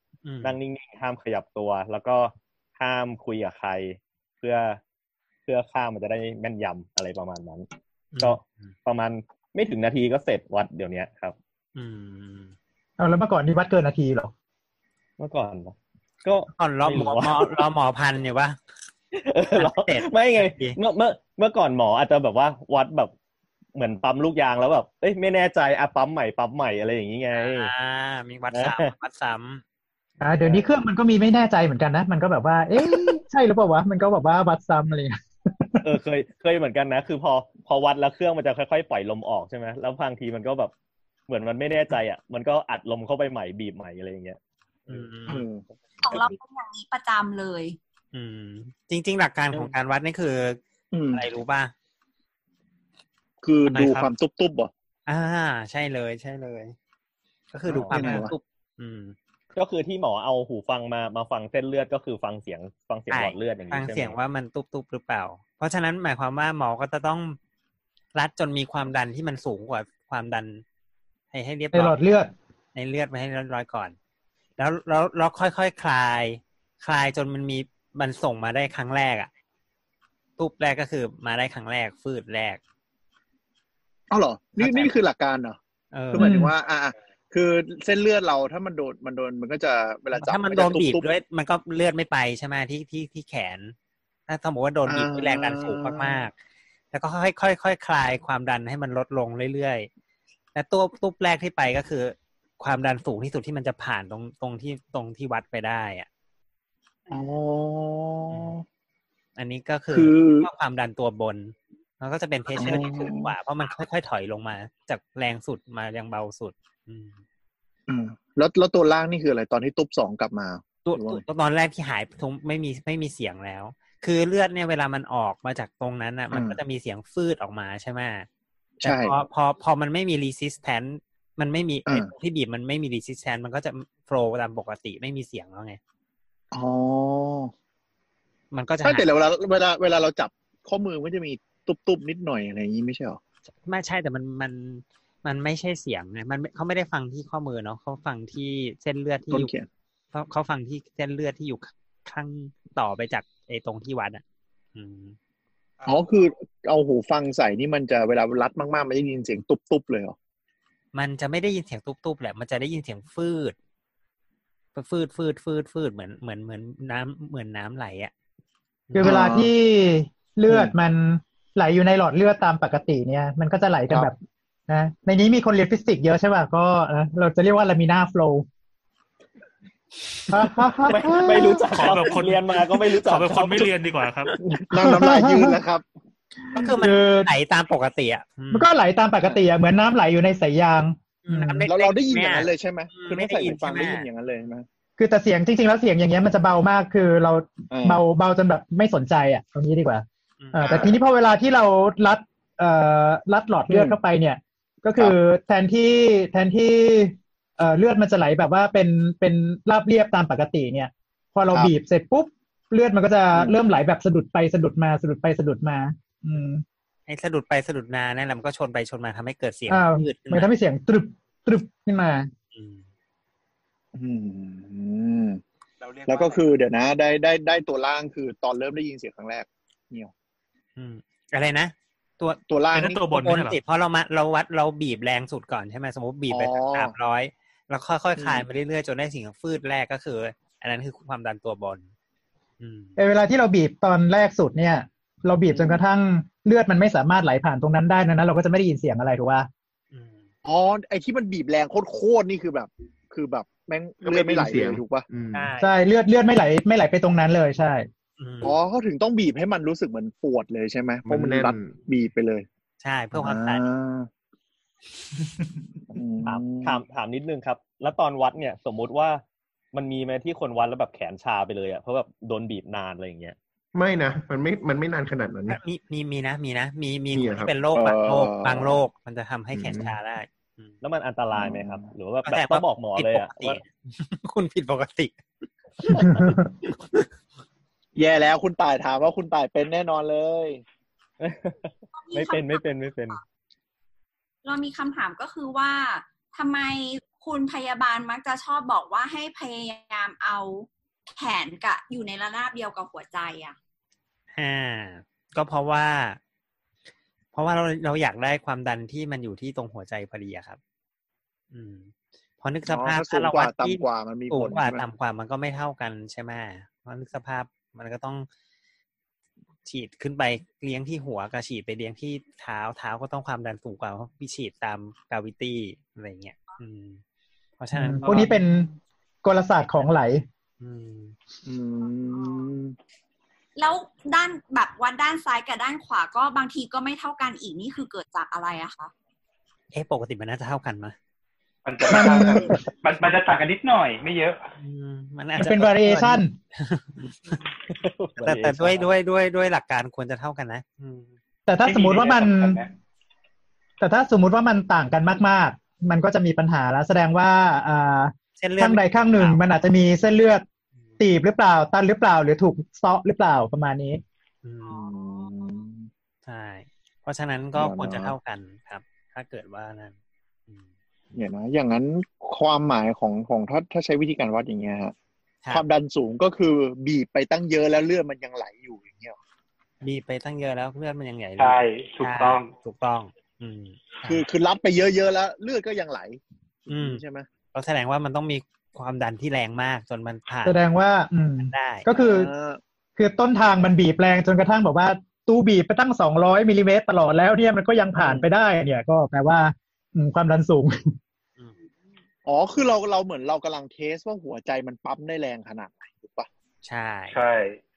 อืม ๆนั่งนิ่งๆห้ามขยับตัว แล้วก็ห้ามคุยกับใคร เพื่อเพื่อข้ามมันจะได้แม่นยำอะไรประมาณนั้น ก็ ประมาณไม่ถึงนาทีก็เสร็จวัดเดี๋ยวเนี้ยครับ อืม เอาแล้วเมื่อก่อนนี่วัดเกินนาทีเหรอ เมื่อก่อน ก็ ก่อนรอหมอ ไม่หมรู้อ ว่า รอหมอพันอยู่ปะ เออเหรอ เจ็ด ไม่ ไง ปี เมื่อเมื่อเมื่อก่อนหมออาจจะแบบว่าวัดแบบเหมือนปั๊มลูกยางแล้วแบบเอ้ยไม่แน่ใจอะปั๊มใหม่ปั๊มใหม่อะไรอย่างนี้ไง อ่า มีวัดซ้ำวัดซ้ อ่า เดี๋ยวนี้เครื่องมันก็มีไม่แน่ใจเหมือนกันนะ มันก็แบบว่า เอ๊ะ ใช่หรือเปล่าวะ มันก็แบบว่าวัดซ้ำอะไรอย่างเงี้ย เออเคยเคยเหมือนกันนะ คือพอพอวัดแล้วเครื่องมันจะค่อยๆปล่อยลมออกใช่ไหมแล้วบางทีมันก็แบบเหมือนมันไม่แน่ใจอ่ะ มันก็อัดลมเข้าไปใหม่บีบใหม่อะไรอย่างเงี้ย ำอืม อืม ของเราเป็นอย่างนี้ประจำเลย อืม จริง ๆ หลักการของการวัดนี่คืออ ม อะไรรู้ป่ะ คือดู อะไรครับ ความตุ๊บๆเหรอ อ่า ใช่เลย ใช่เลย ก็คือดูคอ้าววาม ยังไงวะ ตุ๊บอืม ก็คือที่หมอเอาหูฟังมามาฟังเส้นเลือดก็คือฟังเสียงฟังเสียงหลอดเลือดอย่าง ฟัง นี้ใช่ไหม เสียงว่ามันตุบตุบๆหรือเปล่า เพราะฉะนั้นหมายความว่าหมอก็จะต้องรัดจนมีความดันที่มันสูงกว่าความดัน ให้ให้เรียบ ในหล ร้ อ อย ดเลือด ในเลือดไปให้เรียบร้อยก่อน แล้วแล้วเราค่อยค่อยๆคลาย คลายจนมันมีมันส่งมาได้ครั้งแรกอะตุบแรกก็คือมาได้ครั้งแรก ฟืดแรก อ้าวเหรอนี่ เข้าใจ นี่คือหลักการเหรอ เออ คือหมายถึงว่า อ่าคือเส้นเลือดเราถ้ามันโดนมันโดนมันก็จะเวลาจับ ถ้ามันโดนบีบ ตุ๊ๆ ด้วยมันก็เลือดไม่ไปใช่ไหมที่ที่ที่แขน ถ้าสมมติว่าโดนบีบ อ่า ด้วยแรงดันสูงมากๆ แล้วก็ค่อยค่อยค่อยคลายความดันให้มันลดลงเรื่อยๆและตัวตุ๊บแรกที่ไปก็คือ ความดันสูงที่สุดที่มันจะผ่านตรงตรงที่ตรงที่วัดไปได้อ่ะ อ๋อ อันนี้ก็คือ คือ ว่าความดันตัวบน แล้วก็จะเป็นเพชเชอร์ที่สูงกว่า เพราะมันค่อยๆถอยลงมา จากแรงสุดมายังเบาสุด อืม อืมแล้วแล้วตัวล่างนี่คืออะไรตอนที่ตุ๊บสองกลับมา ตัว หรือว่าไง ตัวตอนแรกที่หายทุงไม่มีไม่มีเสียงแล้ว คือเลือดเนี่ยเวลามันออกมาจากตรงนั้นอ่ะ มัน อืม ก็จะมีเสียงฟืดออกมาใช่ไหม ใช่ แต่พอพอพอมันไม่มี resistance มันไม่มีไอ้ อ่า ตรงที่บีบมันไม่มี resistance มันก็จะ flow ตามปกติไม่มีเสียงแล้วไง อ๋อ มันก็จะ ใช่ หาย แต่เวลาเวลาเวลาเราจับข้อมือมันจะมีตุ๊บๆนิดหน่อยอะไรอย่างนี้ไม่ใช่เหรอ ไม่ใช่แต่มันมันมันไม่ใช่เสียงไงมันไม่เขาไม่ได้ฟังที่ข้อมือเนาะเขาฟังที่เส้นเลือดที่ ต้น อยู่ เขียน เขาเขาฟังที่เส้นเลือดที่อยู่ข้างต่อไปจากไอ้ตรงที่วัดอ่ะ อืม อ๋อคือเอาหูฟังใส่นี่มันจะเวลารัดมากๆ มันจะได้ยินเสียงตุ๊บๆเลยเหรอ มันจะไม่ได้ยินเสียงตุบๆแหละ มันจะได้ยินเสียงฟืด ฟืดฟืดฟืดฟืดเหมือนเหมือนเหมือนน้ำเหมือนน้ำไหลอะ คือเวลาที่เลือด อืม มัน ไหลอยู่ในหลอดเลือดตามปกติเนี่ย มันก็จะไหลกัน ครับ แบบนะในนี้มีคนเรียนฟิสิกส์เยอะใช่ป่ะก็นะเราจะเรียกว่าลามินาโฟล์ ไม่ไม่รู้จัก ขอแบบคน เรียนมาก็ไม่รู้ ข จัก อเป็นคนไม่เรียนดีกว่าครับ นั่งน้ำลายยืนแล้วครับ ก็คือมัน คือ ไหลตามปกติอ่ะอืม มันก็ไหลตามปกติอะเหมือนน้ำไหลอยู่ในสายยาง น้ำล็กๆ เราเราได้ยินอย่างนั้นเลย เ ใช่ไหม อืม คือไม่ใส่หูฟัง ไม่ ได้ ได้ยิ ยิ น น ใช่ไหม อย่างนั้นเลยใช่ไหม คือแต่เสียงจริงๆแล้วเสียงอย่างเงี้ยมันจะเบามากคือเรา อ่ เบาเบาจนแบบไม่สนใจอ่ะตรงนี้ดีกว่า อืม เออแต่ทีนี้พอเวลาที่เรารัดเอ่อรัดหลอดเลือดเข้าไปเนี่ย ก็คือแทนที่แทนที่เอ่อเลือดมันจะไหลแบบว่าเป็นเป็นราบเรียบตามปกติเนี่ย พอเรา ครับ บีบเสร็จปุ๊บเลือดมันก็จะ อืม เริ่มไหลแบบสะดุดไปสะดุดมาสะดุดไปสะดุดมา อืม ไอ้สะดุดไปสะดุดมานั่นแหละมันก็ชนไปชนมาทำให้เกิดเสียง อ่า ยืดขึ้น มันทำ มา ให้เสียงตรึบตรึบขึ้นมา อืม อืม เราเรีย แล้วก็ าะไร คือเดี๋ยวนะ ได้ได้ได้ตัวล่างคือตอนเริ่มได้ยินเสียงครั้งแรก อืมอะไรนะ ตัว ตัวล่าง ไอ้ นั่น นี่ ตัวบบนไม่ น ใช่เหรอ ติดเพราะเรามาเราวัดเราบีบแรงสุดก่อนใช่ไหมสมมติบีบไป อ๋อ สามร้อยแล้วค่อยๆค อืม ลายไปเรื่อยๆจนได้สิ่งฟืดแรกก็คือ อันนั้นคือความดันตัวบนอืม เอ่อเวลาที่เราบีบตอนแรกสุดเนี่ย เราบีบจนกระทั่งเลือดมันไม่สามารถไหลผ่านตรงนั้นได้ดังนั้น เราก็จะไม่ได้ยินเสียงอะไรถูกป่ะ อืม อ๋อไอที่มันบีบแรงโคตรๆนี่คือแบบ คือแบบแม่ง ก็ไม่ เลือดไม่ไหล ได้ยินเสียง เลยถูกปะ อืม ใช่ ใช่เลือดเลือดไม่ไหลไม่ไหลไปตรงนั้นเลยใช่ อืม อ๋อเขาถึงต้องบีบให้มันรู้สึกเหมือนปวดเลยใช่ไหมเพราะมัน มันแน่น รัดบีบไปเลย ใช่เพื่อความตาย อ่า ถามถามถามนิดนึงครับ แล้วตอนวัดเนี่ย สมมุติว่ามันมีไหมที่คนวัดแล้วแบบแขนชาไปเลยอ่ะเพราะแบบโดนบีบนานอะไรอย่างเงี้ย ไม่นะมันไม่มันไม่นานขนาดนั้นนะ มีมีมีนะ มีนะ มีมี มีเหคร น อครับ ที่เป็นโรคบางโรคบางโรคมันจะทำให้แขนชาได้อืม แล้วมันอันตรายไหมครับ หรือว่าแบบ ก็สด ต้ ว่า องบอกหมอเลยอ่ะ ผิดปกติ ว่า คุณผิดปกติ แย่แล้วคุณตายถามว่าคุณตายเป็นแน่นอนเลย ไม่เป็นไม่เป็นไม่เป็น เรามีคำถามก็คือว่าทำไมคุณพยาบาลมักจะชอบบอกว่าให้พยายามเอาแขนกับอยู่ในระนาบเดียวกับหัวใจอะ อ่าก็เพราะว่า เพราะว่าเราเราอยากได้ความดันที่มันอยู่ที่ตรงหัวใจพอดีอะครับ อืมเพอนึกสภาพ อ๋อถ้าสูง เรา กว่า ดที่ ต่ำกว่ามันมีผล สูงกว่า ใช่ไหม ต่ำกว่ามันก็ไม่เท่ากันใช่ไหมเพราะนึกสภาพมันก็ต้อง ฉีดขึ้นไปเลี้ยงที่หัวกับฉีดไปเลี้ยงที่เท้าเท้าก็ต้องความดันสูงกว่าเพราะพี่ฉีดตามกาวิตี้อะไรเงี้ยอืม เพราะฉะนั้น พวกนี้เป็นกลศาสตร์ของไหล อืม อืม แล้วด้านแบบวัดด้านซ้ายกับด้านขวาก็บางทีก็ไม่เท่ากันอีกนี่คือเกิดจากอะไรอะคะ เอ๊ะปกติมันน่าจะเท่ากันมะ มันจะไม่ต่างกันมันมันจะต่างกันนิดหน่อยไม่เยอะ อืมมัน มั อาจ น จะ เป็น variation แต่แต่ด้วยด้วยด้วยด้วยหลักการควรจะเท่ากันนะอืม แต่ถ้าสมมติว่ามัน ไม่มีในระดับนั้นนะ แต่ถ้าสมมติว่ามันต่างกันมาก ๆ มันก็จะมีปัญหาแล้ว แสดงว่าอ่า เส้นเลือด ข้างใดข้างหนึ่ง มันอาจจะมีเส้นเลือดตีบหรือเปล่า ตันหรือเปล่า หรือถูกเซาะหรือเปล่าประมาณนี้ อืมใช่เพราะฉะนั้นก็ควรจะเท่ากันครับ ถ้าเกิดว่านั้นอืม เนี่ยนะอย่างนั้นความหมายของของถ้าถ้าใช้วิธีการวัดอย่างเงี้ยฮะ ครับ ความดันสูงก็คือบีบไปตั้งเยอะแล้วเลือดมันยังไหลอยู่อย่างเงี้ยหรอ บีบไปตั้งเยอะแล้วเลือดมันยังใหญ่เลย ใช่ถูกต้อง ใช่ถูกต้อง อืม คือคือรัดไปเยอะๆแล้วเลือดก็ยังไหล อืม ใช่ไหม ก็แสดงว่ามันต้องมีความดันที่แรงมากจนมันผ่าน แสดงว่า อืม ได้ ก็คือ า คือต้นทางมันบีบแรงจนกระทั่งบอกว่า ตู้บีบไปตั้ง 200มิลลิเมตรตลอดแล้วเนี่ยมันก็ยังผ่านไปได้ เนี่ยก็แปลว่าอืมความดันสูง อืม อ๋อคือเราเราเหมือนเรากำลังเทสว่าหัวใจมันปั๊มได้แรงขนาดไหนถูกปะ ใช่ ใช่